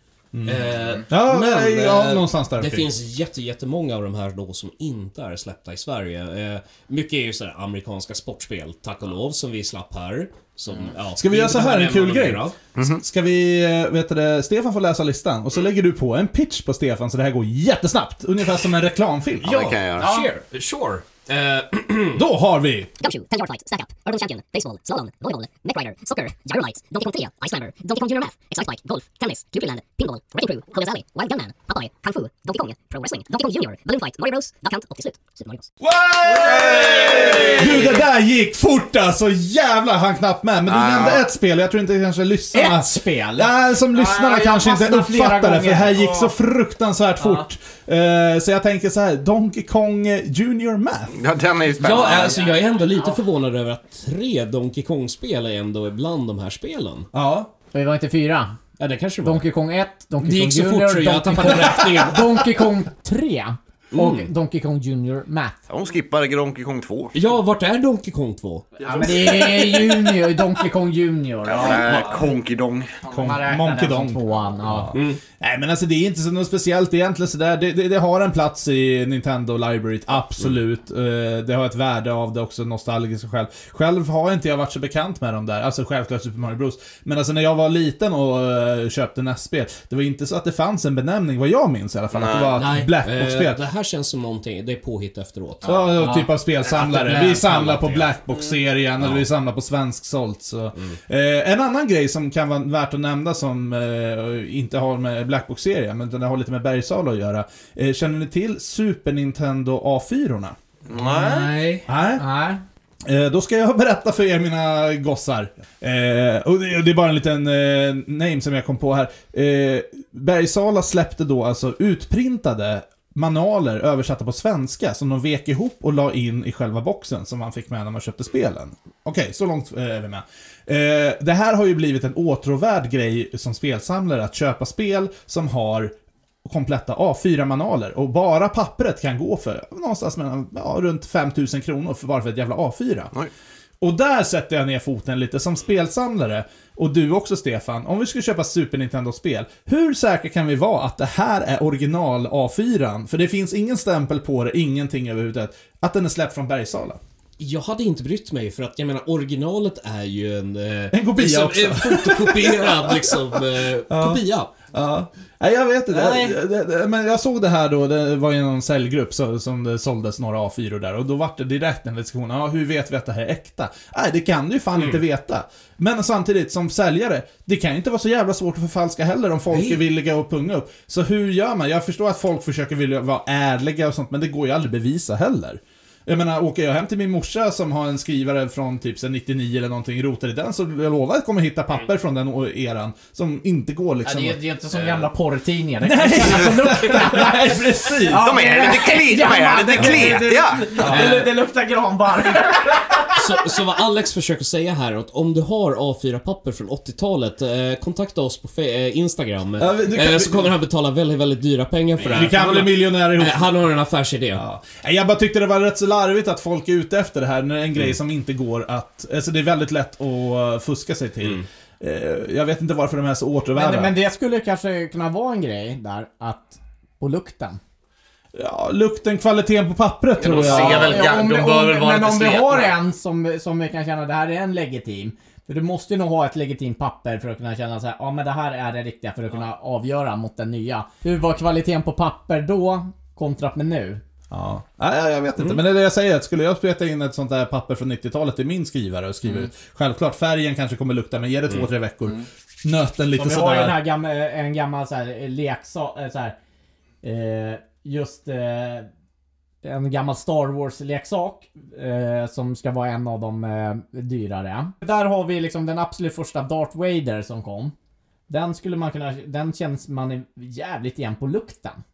Mm. Eh, Ja, nej, ja, eh, någonstans där Det omkring. finns jätte, jättemånga av de här då som inte är släppta i Sverige. Eh, mycket är ju sådär amerikanska sportspel, tack och lov, som vi slapp här. Som, ja, Mm. Ska vi det göra så är här, en en av kul de grej? mer av. Mhm. S- Ska vi, eh, vet du det, Stefan får läsa listan och så lägger du på en pitch på Stefan så det här går jättesnabbt. Ungefär som en reklamfilm. Ja, Sure. sure. Eh, Då har vi! Gumshoe, Tellur Fight, Stack Up, Urban Champion, Baseball, Slalom, Volleyball, Neck Rider, Soccer, Gyrolite, Donkey Kong 3, Ice Climber, Donkey Kong Junior Math, Excite Bike, Golf, Tennis, Cupidland, Pinball, Wrecking Crew, Collins Alley, Wild Gunman, Popeye, Kung Fu, Donkey Kong, Pro Wrestling, Donkey Kong Junior, Balloon Fight, Mario Bros, Duck Hunt och till slut Super Mario Bros. Du, det där gick fort alltså! Jävlar, han knappt med. Men du Ah. nämnde ett spel, jag tror inte kanske lyssnarna... Ett spel? Ja, som lyssnarna Ah, jag kanske inte fastnade flera uppfattar det, för det här gånger. gick så fruktansvärt fort. Eh, så jag tänker så här, Donkey Kong eh, Junior Math. Ja, den är ju Ja, spännande. alltså jag är ändå lite förvånad över att tre Donkey Kong-spel är ändå bland de här spelen. Ja. Vi var inte fyra. Ja, det kanske det var. Donkey Kong 1, Donkey Det Kong gick så fort Junior, så jag Donkey tappade Kong- räkningen. Donkey Kong 3 och Mm. Donkey Kong Junior Math. De skippar Donkey Kong 2. Ja, vart är Donkey Kong 2? Ja, men det är Junior, Donkey Kong Junior. Ja, Eh, Konky Dong. Man räknar Monkey den Dong. som Tvåan, ja. Mm. Nej men alltså det är inte så något speciellt egentligen sådär. Det, det, det har en plats i Nintendo Library, absolut. Mm. Eh, det har ett värde av det också, nostalgiskt själv. Själv har inte jag varit så bekant med dem där, alltså självklart Super Mario Bros. Men alltså när jag var liten och eh, köpte NES-spel, det var inte så att det fanns en benämning, vad jag minns i alla fall, att det var Eh, Blackbox-spel. det här känns som någonting, det är påhitt efteråt. Ja, ja, typ av Att det spelsamlare. blev Vi samlar på kallat det. Blackbox-serien, eller Ja. Mm. vi samlar på svensk sålt, så. eh, En annan grej som kan vara värt att nämna som eh, inte har med Blackbox-serien, men den har lite med Bergsala att göra. Eh, känner ni till Super Nintendo A4-orna? Nej. Nej. Nej. Eh, Då ska jag berätta för er mina gossar. Eh, och det och det är bara en liten eh, name som jag kom på här. Eh, Bergsala släppte då alltså utprintade manualer översatta på svenska som de vek ihop och la in i själva boxen som man fick med när man köpte spelen. Okej, så långt eh, är vi med. Eh, det här har ju blivit en åtråvärd grej som spelsamlare att köpa spel som har kompletta A4-manualer och bara pappret kan gå för någonstans mellan, ja, runt 5000 kronor för bara för ett jävla A4. Och där sätter jag ner foten lite som spelsamlare, och du också Stefan, om vi skulle köpa Super Nintendo-spel, hur säkra kan vi vara att det här är original A4? För det finns ingen stämpel på det, ingenting överhuvudtaget. Att den är släppt från Bergsala. Jag hade inte brytt mig för att jag menar originalet är ju en... En kopia liksom, också. En fotokopierad liksom eh, Ja. kopia. Ja. Nej, jag vet inte. Nej. Det- det- Men jag såg det här då, det var ju någon säljgrupp så, som det såldes några A4 där och då var det direkt en diskussion, ja hur vet vi att det här är äkta? Nej, det kan du ju fan inte Mm. veta. Men samtidigt, som säljare, det kan ju inte vara så jävla svårt att förfalska heller om folk är villiga att punga upp. Så hur gör man? Jag förstår att folk försöker vilja vara ärliga och sånt, men det går ju aldrig bevisa heller. Jag menar, åker jag hem till min morsa som har en skrivare från typ så här 99 eller någonting, rotar i den, så jag lovar att jag kommer hitta papper från den o- eran som inte går liksom... Mm. Ja, det är- det är inte som gamla porrtidningar. det Nej! kan kännas som luktar. Nej, precis! Ja, De är lite kle- de är lite kletiga. Det, det luktar granbarr. Så, så vad Alex försöker säga här, att om du har A4-papper från 80-talet, eh, kontakta oss på fe- eh, Instagram. Ja, vi- du kan- eh, så kommer han betala väldigt, väldigt dyra pengar för det här. Vi kan Han- bli miljonärer ihop. Eh, Han har en affärsidé. Nej, Jag bara tyckte det var rätt så larvigt att folk är ute efter det här när det är en grej som inte går att... Alltså det är väldigt lätt att eh, fuska sig till. Eh, Jag vet inte varför de är så återvärda. Men, men det skulle kanske kunna vara en grej där, att på lukten. Ja, lukten, kvaliteten på pappret tror jag. Ja, om det- om- Men om vi har en som, som vi kan känna det här är en legitim. För du måste ju nog ha ett legitimt papper för att kunna känna så här, ja men det här är det riktiga för att kunna avgöra mot den nya. Hur var kvaliteten på papper då kontra med nu? Ja. Nej, jag- jag vet inte. Men det är det jag säger, att skulle jag spreta in ett sånt där papper från 90-talet i min skrivare och skriva Mm. ut. Självklart, färgen kanske kommer lukta, men ge det två, Mm. tre veckor. Nöten lite Som jag har ju den här sådär. gamla, en gammal så här, leksak, eh, så här, eh, just eh, en gammal Star Wars-leksak eh, som ska vara en av de eh, dyrare. Där har vi liksom den absolut första Darth Vader som kom. Den skulle man kunna, den känns man jävligt igen på lukten.